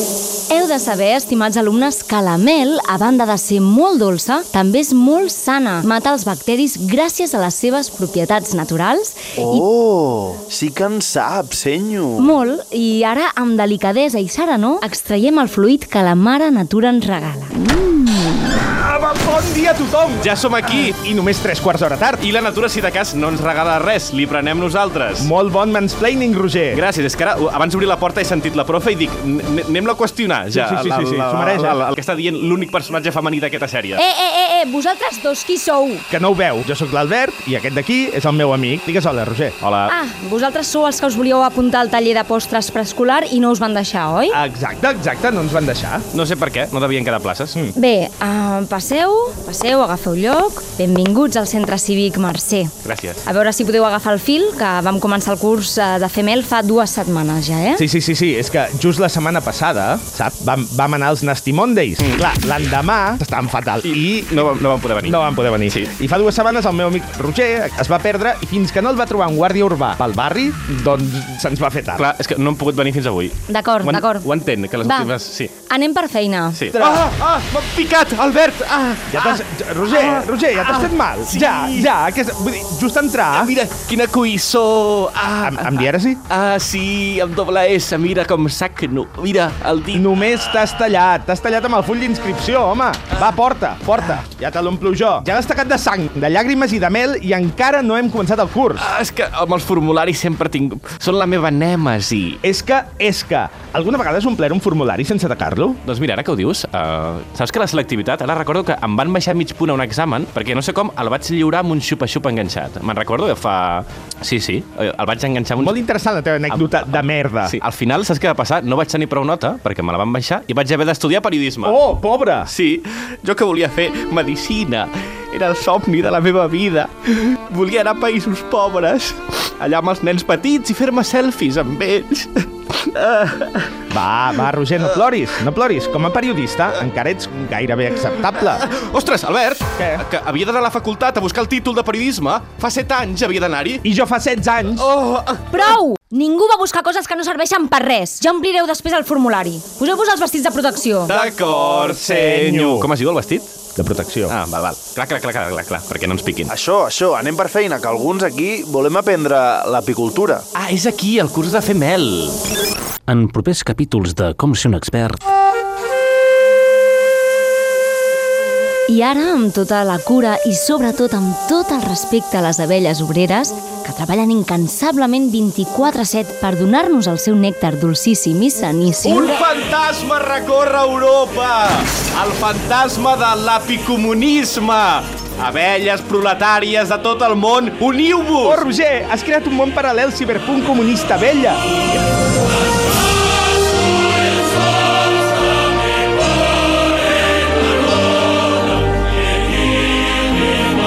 Heu de saber, estimats alumnes, que la mel, a banda de ser molt dolça, també és molt sana. Mata els bacteris gràcies a les seves propietats naturals Oh, sí que en sap, senyo. Molt, i ara amb delicadesa i sara no, extraiem el fluid que la mare natura ens regala. Ah, Bon dia a tothom! Ja som aquí! I només tres quarts d'hora tard. I la natura, si de cas, no ens regala res. Li prenem nosaltres. Molt bon mansplaining, Roger. Gràcies, és que ara, uh, abans d'obrir la porta he sentit la profe i dic, "N- n- anem-la a qüestionar, ja. sí, sí, la- sí, sí, la- s'ho mereix, eh? la- la- El que està dient l'únic personatge femení d'aquesta sèrie. Eh, eh, eh, eh, vosaltres dos qui sou? Que no ho veu, jo sóc l'Albert i aquest d'aquí és el meu amic. Digues hola, Roger. Hola. Ah, vosaltres sou els que us volíeu apuntar al taller de postres preescolar i no us van deixar, oi? Exacte, exacte, no ens van deixar. No sé per què, no devien quedar places. Mm. Bé, uh, passeu, passeu, agafeu lloc. Benvinguts al Centre Cívic Mercè. Gràcies. A veure si podeu agafar el fil, que vam començar el curs eh, de fer mel fa dues setmanes ja, eh? Sí, sí, sí, sí, és que just la setmana passada, sap, vam, vam anar als Nasty Mondays. Mm. Clar, l'endemà estàvem fatal i, I no, vam- no vam poder venir. no van poder venir. Sí. I fa dues setmanes el meu amic Roger es va perdre i fins que no el va trobar un guàrdia urbà pel barri, doncs se'ns va fer tard. Clar, és que no hem pogut venir fins avui. D'acord, Ho en- d'acord. Ho entenc, que les Va, últimes... Sí. anem per feina. Sí. Ah, ah, m'han picat, Albert! Ah, Ja t'has... Roger, Roger, ja t'has fet mal. sí. Ja, ja, que... és- Vull dir, just entrar... Mira, quina coïssó! Ah, Amb, amb dièresi? ah, sí, amb doble S, mira com sac... No, mira, el dit... Només t'has tallat. T'has tallat amb el full d'inscripció, home. Va, porta, porta. Ja te l'omplo jo. Ja l'has tacat de sang, de llàgrimes i de mel i encara no hem començat el curs. Ah, és que amb els formularis sempre tinc... Són la meva nèmesi. És que, és que, alguna vegada has omplert un formulari sense tacar-lo? Doncs mira, ara que ho dius, uh, saps que la selectivitat, ara recordo que em van baixar mig punt a un examen perquè no sé com el vaig lliurar amb un xupa-xupa enganxat. Me'n recordo que fa... Sí, sí, eh, el vaig enganxar amb un Molt interessant la teva anècdota de merda. Sí. Al final, saps què va passar? No vaig tenir prou nota, perquè me la van baixar, i vaig haver d'estudiar periodisme. Oh, pobre! Sí, jo que volia fer medicina. Era el somni de la meva vida. Volia anar a països pobres, allà amb els nens petits i fer-me selfies amb ells. Ah. Va, va, Roger, no ploris, no ploris. Com a periodista encara ets gairebé acceptable. Ostres, Albert! Què? Que havia d'anar a la facultat a buscar el títol de periodisme. Fa set anys havia d'anar-hi. I jo fa 16 anys... Oh, Prou! Ningú va buscar coses que no serveixen per res. Ja omplireu després el formulari. Poseu-vos els vestits de protecció. D'acord, senyor. Com es diu el vestit? De protecció. Ah, val, val. Clar, clar, clar, clar, clar, clar perquè no ens piquin. Això, això, anem per feina, que alguns aquí volem aprendre l'apicultura. Ah, és aquí, el curs de fer mel. En propers capítols de Com ser un expert, I ara, amb tota la cura i sobretot amb tot el respecte a les abelles obreres, que treballen incansablement 24-7 per donar-nos el seu nèctar dolcíssim i saníssim, Un fantasma recorre Europa! El fantasma de l'apicomunisme! Abelles proletàries de tot el món, Oh, uniu-vos! Roger, has creat un món paral·lel ciberpunk comunista vella.